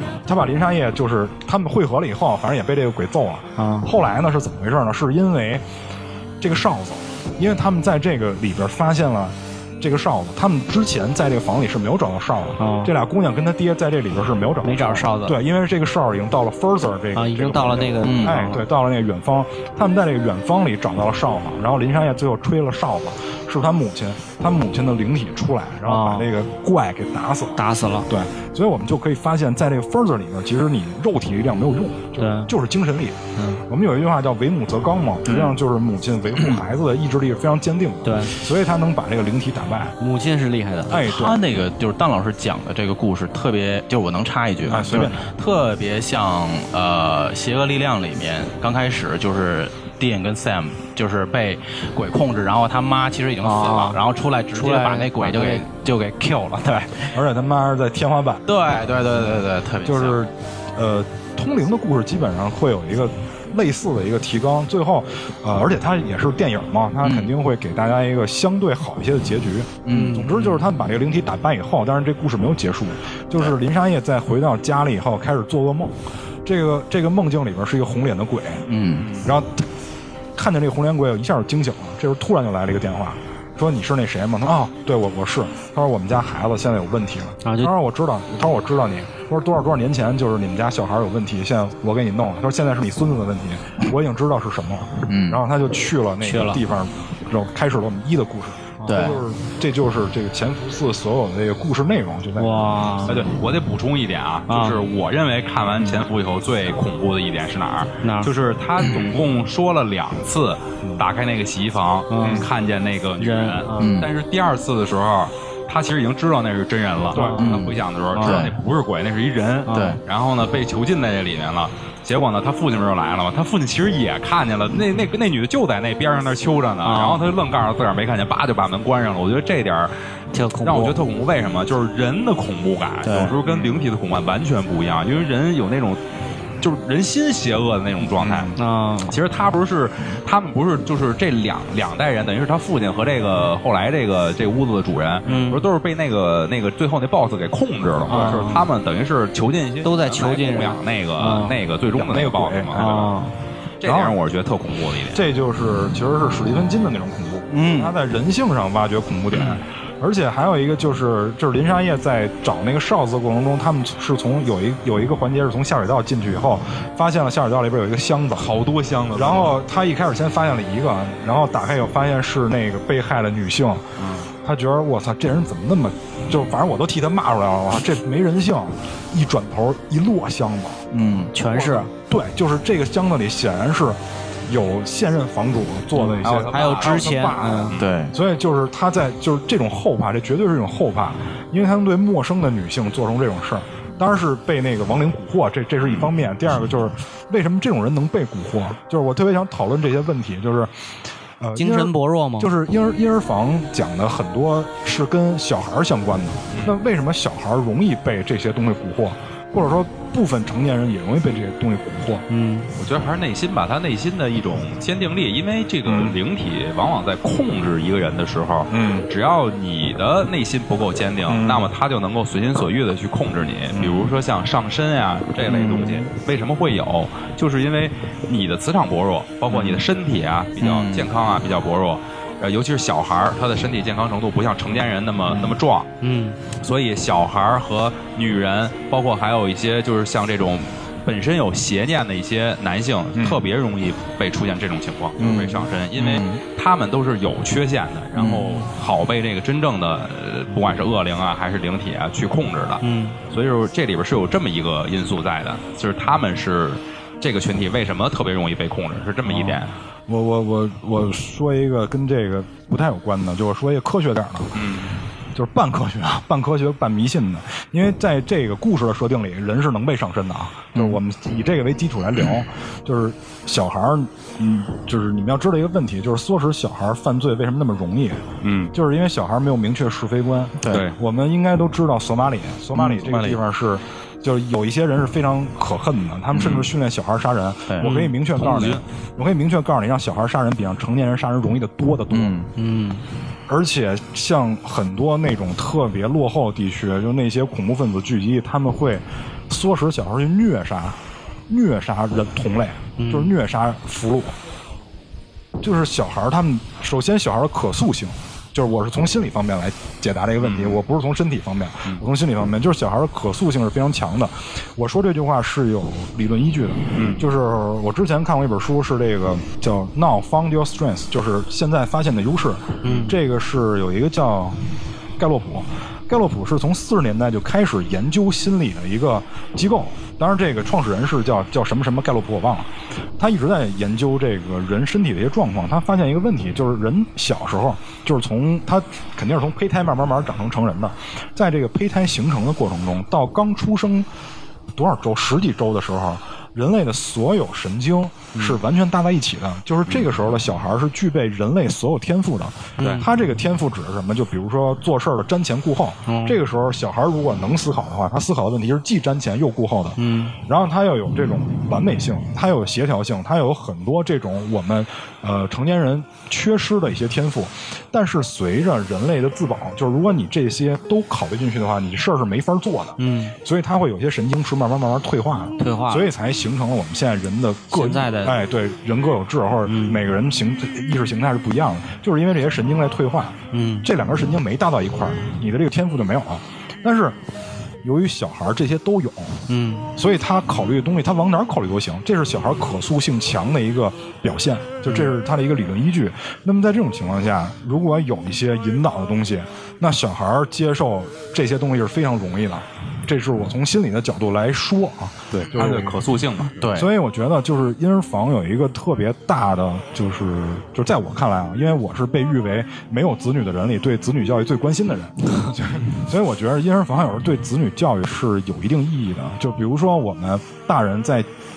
他把林沙叶就是他们汇合了以后，反正也被这个鬼揍了。啊后来呢是怎么回事呢？是因为这个哨子，因为他们在这个里边发现了。这个哨子，他们之前在这个房里是没有找到哨子。哦这俩姑娘跟他爹在这里边是没有找到没找着哨子。对，因为这个哨已经到了 further 这个啊，已经到了那个嗯。哎，对，到了那个远方，他们在这个远方里找到了哨子，然后林山叶最后吹了哨子，是他母亲，他母亲的灵体出来，然后把哦那个怪给打死了。打死了，对，所以我们就可以发现，在这个 further 里面，其实你肉体力量没有用，就对就是精神力。嗯，我们有一句话叫“为母则刚”嘛，实际上就是母亲维护孩子的意志力是非常坚定的。对所以他能把这个灵体打败。母亲是厉害的，哎，他那个就是当老师讲的这个故事，特别就是我能插一句吗哎随便特别像呃《邪恶力量》里面刚开始就是 Dean 跟 Sam 就是被鬼控制，然后他妈其实已经死了，啊然后出来直出来接把那鬼就给就给 kill 了，对而且他妈是在天花板，对对对对对，特别就是呃，通灵的故事基本上会有一个类似的一个提纲，最后呃，而且它也是电影嘛，它肯定会给大家一个相对好一些的结局。嗯总之就是他们把这个灵体打败以后，但是这故事没有结束，就是林沙叶在回到家里以后开始做噩梦，这个这个梦境里边是一个红脸的鬼，嗯然后他看见这个红脸鬼，我一下就惊醒了。这时候突然就来了一个电话，说你是那谁吗？他说哦，对我我是。他说我们家孩子现在有问题了。啊他说我知道。他说我知道你。他说多少多少年前就是你们家小孩有问题，现在我给你弄了。他说现在是你孙子的问题，我已经知道是什么了。嗯然后他就去了那个地方，然后开始了我们一的故事。对这就是这就是这个潜伏四所有的这个故事内容就在哇哎，对我得补充一点啊，啊就是我认为看完《潜伏》以后最恐怖的一点是哪儿？哪儿就是 他总共说了两次，打开那个洗衣房，嗯看见那个女人人，嗯但是第二次的时候。他其实已经知道那是真人了。对他回想的时候知道那不是鬼，那是一人。对然后呢，被囚禁在这里面了。结果呢，他父亲不就来了吗？他父亲其实也看见了，那那那女的就在那边上那儿揪着呢，啊然后他就愣告诉自个儿没看见，叭就把门关上了。我觉得这点儿让我觉得特恐怖。为什么？就是人的恐怖感有时候跟灵体的恐怖感完全不一样，因为人有那种就是人心邪恶的那种状态。嗯，其实他不是，他们不是，就是这两两代人，等于是他父亲和这个后来这个这屋子的主人，嗯。不是都是被那个那个最后那 boss 给控制了吗？啊就是他们等于是囚禁一些都在囚禁来供养那个、啊那个最终的那个 boss 嘛，这点让我是觉得特恐怖的一点。这就是其实是史蒂芬金的那种恐怖，嗯。他在人性上挖掘恐怖点。而且还有一个就是，就是林沙叶在找那个哨子的过程中，他们是从有一有一个环节是从下水道进去以后，发现了下水道里边有一个箱子，好多箱子，然后他一开始先发现了一个，然后打开以后发现是那个被害的女性，他觉得我操，这人怎么那么，就反正我都替他骂出来了，我操，这没人性。一转头一摞箱子，嗯，全是。对，就是这个箱子里显然是有现任房主做的一些，还有还有之前有嗯。对，所以就是他在就是这种后怕，这绝对是一种后怕，因为他们对陌生的女性做成这种事儿，当然是被那个亡灵蛊惑，这这是一方面。第二个就是为什么这种人能被蛊惑，就是我特别想讨论这些问题，就是呃，精神薄弱吗？就是婴儿婴儿房讲的很多是跟小孩儿相关的，那为什么小孩儿容易被这些东西蛊惑，或者说部分成年人也容易被这些东西蛊惑？嗯我觉得还是内心吧，他内心的一种坚定力，因为这个嗯灵体往往在控制一个人的时候，嗯只要你的内心不够坚定，嗯那么他就能够随心所欲的去控制你。比如说像上身呀、这类东西，为什么会有？就是因为你的磁场薄弱，包括你的身体啊比较嗯健康啊比较薄弱。呃，尤其是小孩儿，他的身体健康程度不像成年人那么那么壮，嗯。所以小孩儿和女人，包括还有一些就是像这种本身有邪念的一些男性，特别容易被出现这种情况，就是被上身，因为他们都是有缺陷的，然后好被这个真正的呃不管是恶灵啊还是灵体啊去控制的。嗯。所以说这里边是有这么一个因素在的，就是他们是这个群体为什么特别容易被控制，是这么一点。我我我我说一个跟这个不太有关的，就是说一个科学点儿的，嗯就是半科学啊，半科学半迷信的。因为在这个故事的设定里，人是能被上身的啊。就是我们以这个为基础来聊，就是小孩儿，嗯，就是你们要知道一个问题，就是唆使小孩儿犯罪为什么那么容易？嗯，就是因为小孩儿没有明确是非观。对我们应该都知道索马里，索马里这个地方是。就是有一些人是非常可恨的，他们甚至训练小孩杀人。对我可以明确告诉你，我可以明确告诉你，让小孩杀人比让成年人杀人容易的多得多。嗯嗯而且像很多那种特别落后的地区，就那些恐怖分子聚集，他们会唆使小孩去虐杀、虐杀人同类，就是虐杀俘虏。就是小孩他们首先小孩的可塑性，就是我是从心理方面来解答这个问题，我不是从身体方面，我从心理方面，就是小孩儿的可塑性是非常强的。我说这句话是有理论依据的，嗯，就是我之前看过一本书，是这个叫 Now Found Your Strength，就是现在发现的优势，嗯，这个是有一个叫盖洛普。盖洛普是从四十年代就开始研究心理的一个机构，当然这个创始人是叫叫什么什么盖洛普我忘了，他一直在研究这个人身体的一些状况。他发现一个问题，就是人小时候就是从他肯定是从胚胎慢慢慢慢长成成人的，在这个胚胎形成的过程中，到刚出生多少周十几周的时候，人类的所有神经是完全搭在一起的，就是这个时候的小孩是具备人类所有天赋的。对他这个天赋指的是什么？就比如说做事儿的瞻前顾后。这个时候，小孩如果能思考的话，他思考的问题是既瞻前又顾后的。嗯，然后他要有这种完美性，他要有协调性，他有很多这种我们呃成年人缺失的一些天赋。但是随着人类的自保，就是如果你这些都考虑进去的话，你事儿是没法做的。嗯，所以他会有些神经是慢慢慢慢退化的，退化所以才形成了我们现在人的各现在的哎，对，人各有志，或者每个人形意识形态是不一样的，就是因为这些神经在退化。嗯，这两根神经没搭到一块儿，你的这个天赋就没有了。但是由于小孩儿这些都有，嗯所以他考虑的东西，他往哪儿考虑都行，这是小孩可塑性强的一个表现，就这是他的一个理论依据。那么在这种情况下，如果有一些引导的东西，那小孩儿接受这些东西是非常容易的。这是我从心理的角度来说啊，对，就是它的可塑性嘛。对，所以我觉得就是婴儿房有一个特别大的，就是就是在我看来啊，因为我是被誉为没有子女的人里对子女教育最关心的人，所以我觉得婴儿房有时候对子女教育是有一定意义的。就比如说我们大人在